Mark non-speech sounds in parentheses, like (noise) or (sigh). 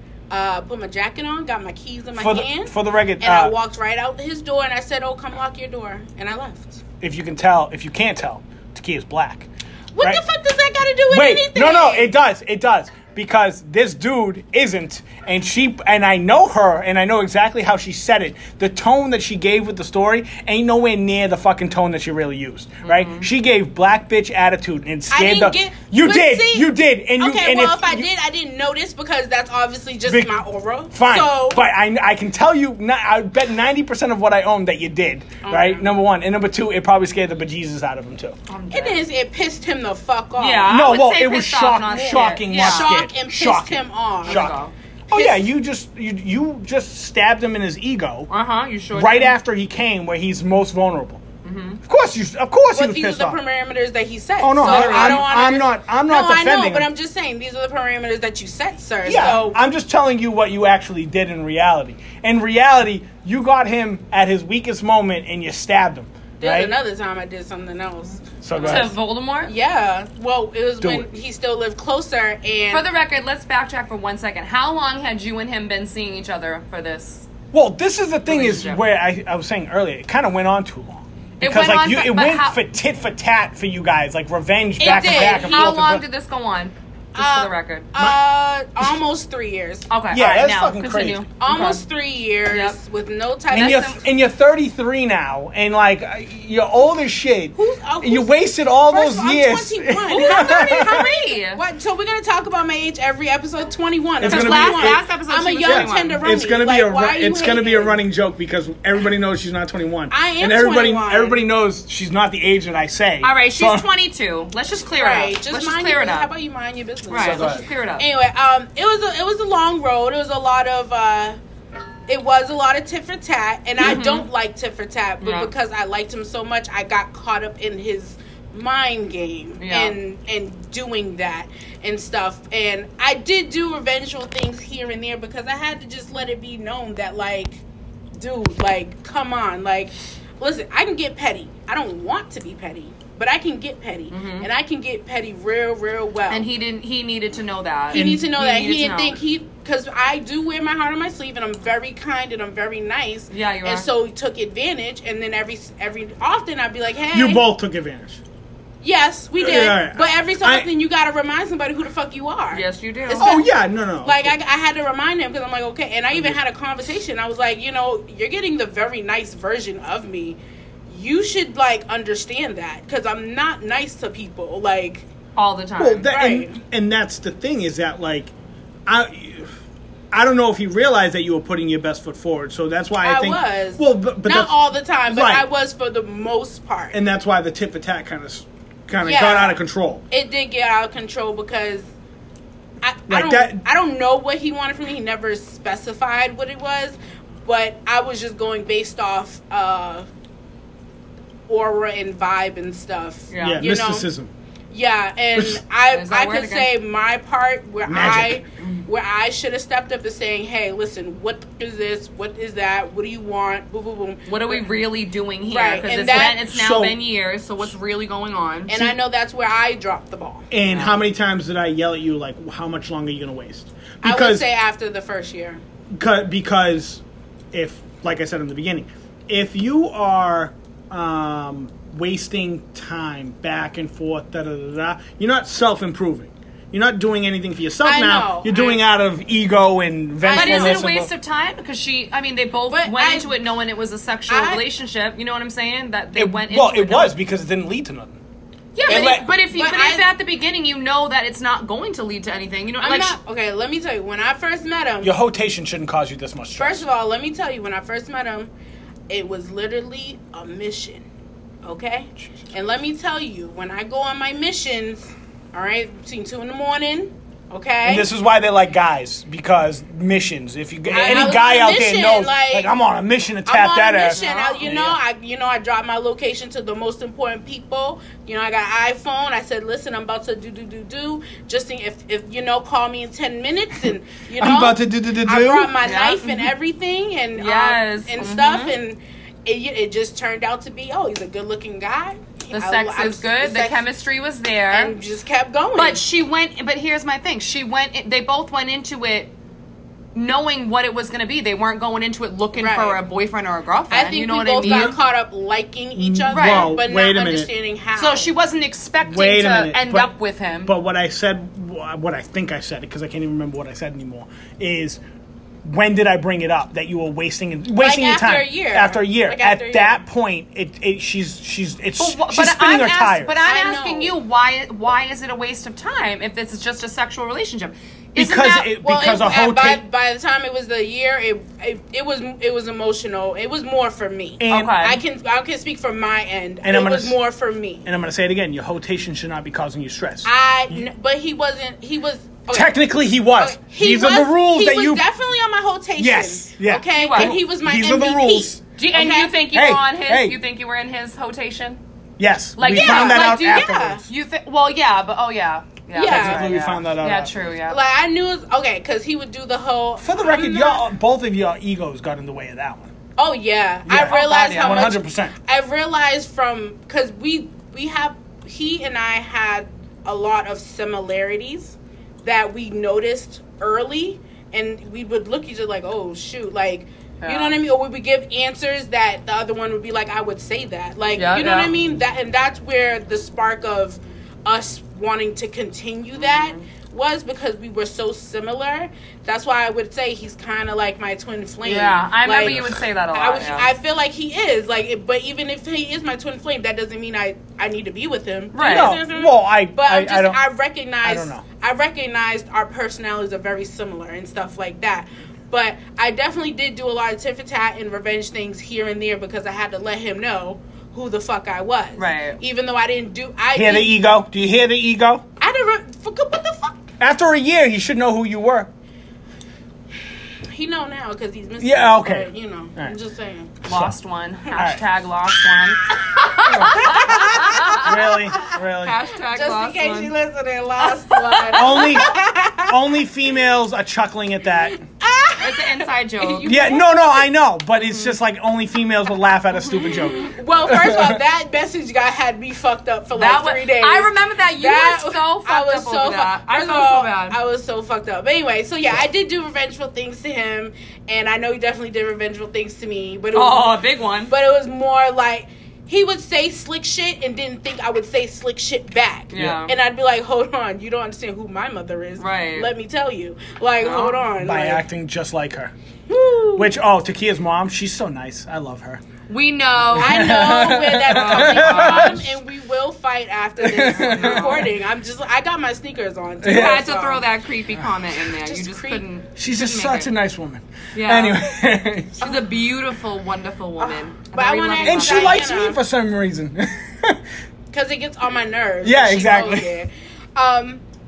uh, put my jacket on, got my keys in my for hand, the for the record, and uh, I walked right out his door and I said, "Oh, come lock your door," and I left. if you can tell, if you can't tell, Taki is black. What Right. the fuck does that got to do with Wait, anything? no, no, it does, it does, because this dude isn't, and she, and I know her, and I know exactly how she said it. The tone that she gave with the story ain't nowhere near the fucking tone that she really used, right? She gave black bitch attitude and Mm-hmm. I scared didn't the. get. you but did, see- you did, and you. Okay, and well, if, I you- did, I didn't notice because that's obviously just Big- my aura. Fine, So, but I, I can tell you, not, I bet ninety percent of what I own that you did, right? Number one, and number two, it probably scared the bejesus out of him too. it is. It pissed him the fuck off. Yeah. I no, would well, say it was pissed off, shock, not scared. shocking, Yeah. not Shock scared. and pissed shocking. him off. Shocking. Oh yeah, you just you you just stabbed him in his ego Uh huh. You sure? right did. after he came, where he's most vulnerable. Mm-hmm. Of course, you of course he But was these are pissed the off. parameters that he set. Oh, no, so I- I don't I'm- wanna I'm just- not- I'm not No, I defending know, but him. I'm just saying these are the parameters that you set, sir. yeah, So I'm just telling you what you actually did in reality. In reality, you got him at his weakest moment and you stabbed him. there's right? another time I did something else. so go to (laughs) ahead. Voldemort. Yeah. Well, it was Do when it. he still lived closer, and For the record, let's backtrack for one second. How long had you and him been seeing each other for this? Well, this is the thing is Relationship. where I, I was saying earlier, it kind of went on too long. It Because went like on you, for- it but went how- for tit for tat for you guys, like revenge It back did. and back. And How forth long and did this go on? Just uh, for the record. uh, almost three years. Okay. Yeah, all right, that's now, fucking continue. crazy. Almost Okay. three years Yep. with no type. and of you're That's and you're 33 now, and like uh, you're old as shit. Who's- uh, you who's- wasted all First those of all, I'm years. (laughs) 21. (laughs) Hurry! What? So we're gonna talk about my age every episode. Twenty one. It's gonna last- be- last episode I'm a she was (laughs) young 21. tender It's gonna be a Like, why ru- are you it's gonna be a hating? running joke because everybody knows she's not 21. I am and everybody 21. everybody knows she's not the age that I say. All right, she's So- 22. Let's just clear Right. it up. Just let's just mind clear your it business. How up. about you mind your business? Right, So let's good. just clear it up. Anyway, um, it was a, it was a long road. It was a lot of uh, it was a lot of tit for tat, and I don't like tit for tat, but Mm-hmm. Yeah. because I liked him so much, I got caught up in his mind game Yeah. and and doing that and stuff. And I did do revengeful things here and there because I had to just let it be known that like, dude, like, come on, like, listen, I can get petty. I don't want to be petty. But I can get petty, and I can get petty real, real well Mm-hmm. and he didn't. He needed to know that. he needs to know he that he needed to didn't know. think he because I do wear my heart on my sleeve and I'm very kind and I'm very nice. Yeah, you And are. so he took advantage, and then every every often I'd be like, "Hey, you both took advantage. Yes, we Yeah, did. yeah. But every so I- often you gotta remind somebody who the fuck you are. Yes, you do. It's Oh not- yeah, no no. Like I, I had to remind him because I'm like, okay. And I even had a conversation. I was like, you know, you're getting the very nice version of me. You should like understand that because I'm not nice to people. Like, all the time. Well, that, Right. and, and that's the thing is that like, I, I don't know if he realized that you were putting your best foot forward. So that's why I, I think. was. Well, but, but that's- not all the time, but Right. I was for the most part. and that's why the tip attack kind of, kind of Yeah. got out of control. it did get out of control because I, I Like don't that- I don't know what he wanted from me. He never specified what it was, but I was just going based off uh, aura and vibe and stuff. Yeah. Yeah, you know. mysticism. Yeah, (laughs) and I There's that I word could again. say my part where Magic. I where I should have stepped up and saying, "Hey, listen, what is this? What is that? What do you want? Boom, boom, boom. what are we really doing here? Right, Because and it's, that- been- it's now So- been years. So what's really going on? And I know that's where I dropped the ball. And how many times did I yell at you like, how much longer are you gonna waste? I would say after the first year. Cu- because if like i said in the beginning if you are um, wasting time back and forth da, da, da, da, you're not self-improving you're not doing anything for yourself I now know. you're doing I- out of ego and But vengefulness is it and a waste bu- of time? Because she, I mean, they both But went I- into it knowing it was a sexual I- relationship. You know what I'm saying? That they it, went into well it was knowing- because it didn't lead to nothing Yeah, it but, let- if, but if you, But but if I- at the beginning you know that it's not going to lead to anything, you know, I'm like not okay. Let me tell you. When I first met him, your hotation shouldn't cause you this much stress First of all, let me tell you, when I first met him, it was literally a mission. Okay? And let me tell you, when I go on my missions, all right, between two in the morning, okay? and this is why they like guys because missions. If you I any was guy on a out there mission, knows, like- like, I'm on a mission to I'm tap on that a ass. mission. I, you know, I you know I drop my location to the most important people. You know, I got an iPhone. I said, listen, I'm about to do do do do. Just think if if you know, call me in ten minutes, and you know, I'm about to do do do I do. brought my Yeah. knife and everything and um, Mm-hmm. Yes. and Mhm. stuff and it, it just turned out to be oh he's a good looking guy. The I- sex I'm- is good. The, sex- chemistry was there. and just kept going. But she went. But here's my thing. She went. They both went into it knowing what it was going to be. They weren't going into it looking Right. for a boyfriend or a girlfriend. I think you know we what both I got mean? caught up liking each other, Right. Whoa, but Mm-hmm. wait a not minute. understanding how. So she wasn't expecting Wait to a minute. end but- up with him. But what I said, wh- what I think I said, because I can't even remember what I said anymore, is when did I bring it up that you were wasting wasting your after time a year. After a year. Like At after a year. that point, it, it she's she's it's Oh, But wh- she's but spinning I'm, her ask- tires. but I'm I know. asking you why why is it a waste of time if this is just a sexual relationship? Isn't Because that, it- well, because it- a whole by, tape- by the time it was the year, it, it it was it was emotional. It was more for me. and, Okay. I can I can speak from my end. And it I'm gonna was s- more for me. and I'm gonna say it again. Your rotation should not be causing you stress. I kn- but he wasn't. He was okay. Technically, he was. Okay, Oh, he These was- are the rules he that was you. definitely on my rotation. Yes, yeah. Okay. He was. And he was my These MVP. are the rules. Do you, and Okay. you think you Hey, were on his? hey. You think you were in his rotation? yes, Like we yeah, found that like, out do, yeah. afterwards. You think? Well, yeah, but oh yeah, Yeah. yeah. that's right, Technically, we yeah. found that out Yeah, after. true. Yeah. Like I knew. It was, okay, because he would do the whole. For the I'm record, not- y'all both of y'all egos got in the way of that one. Oh yeah, Yeah. I realized Oh, God, yeah. how One much. hundred percent. I realized from because we we have he and I had a lot of similarities that we noticed early, and we would look each other like, oh shoot, like. You Yeah. know what I mean? Or we would give answers that the other one would be like, I would say that. Like, Yeah, you know what yeah. I mean? That and that's where the spark of us wanting to continue that Mm-hmm. was because we were so similar. That's why I would say he's kind of like my twin flame. Yeah, I remember Like, you would say that a lot. I was, yeah. I feel like he is like, it- but even if he is my twin flame, that doesn't mean I I need to be with him. Do you Right. know No, what I'm saying? well, I- but I- I'm just, I don't- recognize I don't know. I recognized our personalities are very similar and stuff like that. But I definitely did do a lot of tit for tat and revenge things here and there because I had to let him know who the fuck I was. Right. Even though I didn't do I Hear the ego? Do you hear the ego? I didn't re- fuck- what the fuck. After a year, he should know who you (laughs) were. He know now because he's missing. Yeah, me, okay. but, you know, All right. I'm just saying. lost one. right. Hashtag lost (laughs) one. really, really. Hashtag Just in lost case one. you listen, to lost one. Only, only females are chuckling at that. (laughs) (laughs) it's an inside joke. You- Yeah, no, no, I know, but it's just like only females will laugh at a stupid joke. Well, first of all, that message guy had me fucked up for like that was, three days. I remember that you That- (laughs) were so fucked up over fu- that. I first felt of all, so bad. I was so fucked up. But anyway, so yeah, I did do revengeful things to him, and I know he definitely did revengeful things to me. But it was, oh, a big one. but it was more like he would say slick shit and didn't think I would say slick shit back. yeah. And I'd be like, hold on, you don't understand who my mother is. Right. Let me tell you. Like, No. hold on. By like, acting just like her. woo. Which, oh, Takia's mom, she's so nice. I love her. we know. (laughs) I know where Oh, that's coming from, and we will fight (laughs) after this recording. I'm just, I got my sneakers on. Too, You had to so. throw that creepy comment in there. you Just just creep. couldn't. She's just Couldn't make such it. a nice woman. Yeah. Anyway, She's a beautiful, wonderful Uh, woman. But I Very wanna- loving and she woman. likes me Diana. for some reason. (laughs) because it gets on my nerves. Yeah, She goes exactly. there. Um,